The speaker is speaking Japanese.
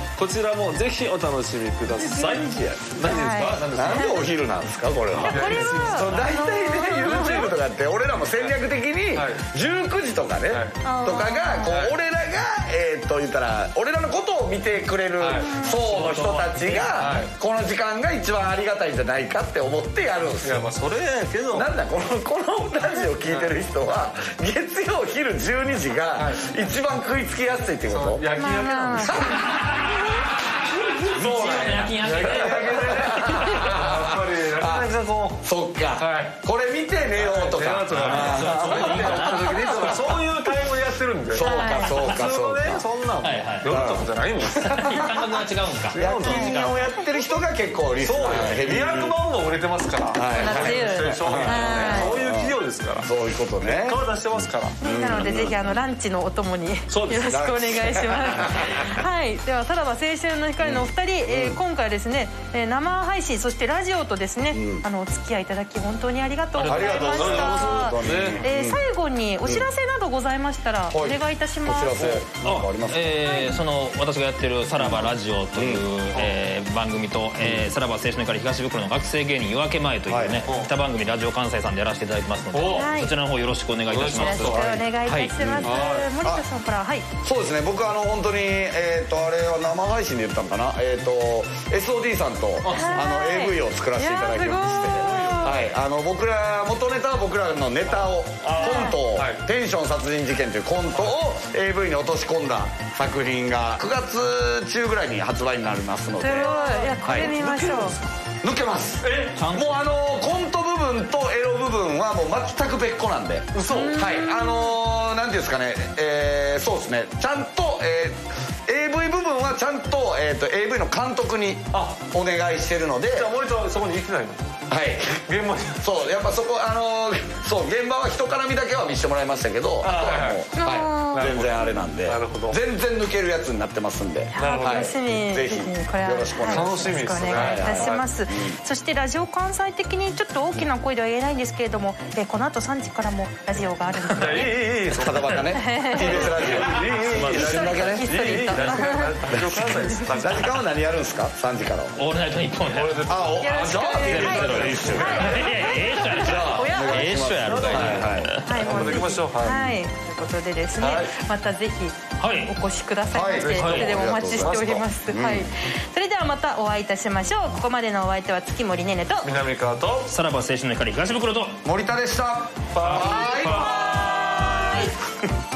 こちらもぜひお楽しみください何ですか何ですなんでお昼なんですかこれはこれそうは大体ね YouTube とかって俺らも戦略的にはい19時とかね、はいとかがこう俺らがえーっと言ったら俺らのことを見てくれるはい層の人たちがはいこの時間が一番ありがたいんじゃないかって思ってやるんですいやよまあそれやけどなんだこの このラジオ聞いてる人は月曜昼12時が一番食いつきやすいってこと焼き焼けなんですよそうなんや夜勤明け焼き焼けでやっぱりなかなかこうそっか、はいこれ見て寝ようとかそういうタイムでやってるんでそうかそうかそうかそんなんはいはい夜とかじゃないもん感覚が違うんか夜勤をやってる人が結構リスそナうよーヘビー200万も売れてますからはい自由そういう企業ですからそういうことね顔出してますからなのでぜひあのランチのお供によろしくそおうです願いします。はい、ではさらば青春の光のお二人、えー今回ですね、えー生配信そしてラジオとですね、あのお付き合いいただき本当にありがとうございありがとうまごしざいまたす本。当にえー最後にお知らせなどございましたら、おい願いいたしおます。知らせなんかありますえーその私がやってる「さらばラジオ」という、えー番組と、えーさらば青春の光東袋の学生芸人夜明け前というね、はい歌番組ラジオ関西さんでやらせていただきますのでおはいそちらの方よろしくお願いいたしよまろしすくお願いいたします。はい森田さんからはい。そうですね僕あの本当にえっ、とあれは生配信で言ったのかなえっ、と SOD さんとあはいの AV を作らせていただきましていやすごいはいあの僕ら元ネタは僕らのネタをコントを、はいテンション殺人事件というコントを AV に落とし込んだ作品が9月中ぐらいに発売になりますのすでごい。いやこれはい見ましょう。抜けますちゃんともうあのコント部分とエロ部分はもう全く別個なんで嘘はいあのー、なんていうんですかねえー、そうですねちゃんと、えー AV 部分はちゃんと,、えー、と AV の監督にあお願いしてるのでじゃあは森田はそこに行ってないのい現場にそうやっぱそこあのー、そう現場は人絡みだけは見せてもらいましたけどあとはもう、はい、全然あれなんでなるほど全然抜けるやつになってますんでなるほどはい楽しみ、ぜひぜよひこれはろしくお願いしはま楽しみですねよろくお願いいたします、そしてラジオ関西的にちょっと大きな声では言えないんですけれども、えーこの後3時からもラジオがあるのいでやいいいいいいすただバカね TBS ラジオいいいいいい一瞬だけねひっそりと大丈夫関西ですラジカンは何やるんですか3時からは「オールナイトニッポン」これでであ、お、あじゃあ、いいっすよね。ええ人やじゃあ、お願いしますええ人やろはい、ははい頑張っていきましょうは、はいいということでですね、はいまたぜひはいお越しくださいまはせ、いそれでもお待ちしております、はいはい、それではまたお会いいたしましょうここまでのお相手は月森ねねと南川とさらば青春の光東袋とい。森田でした。バはい。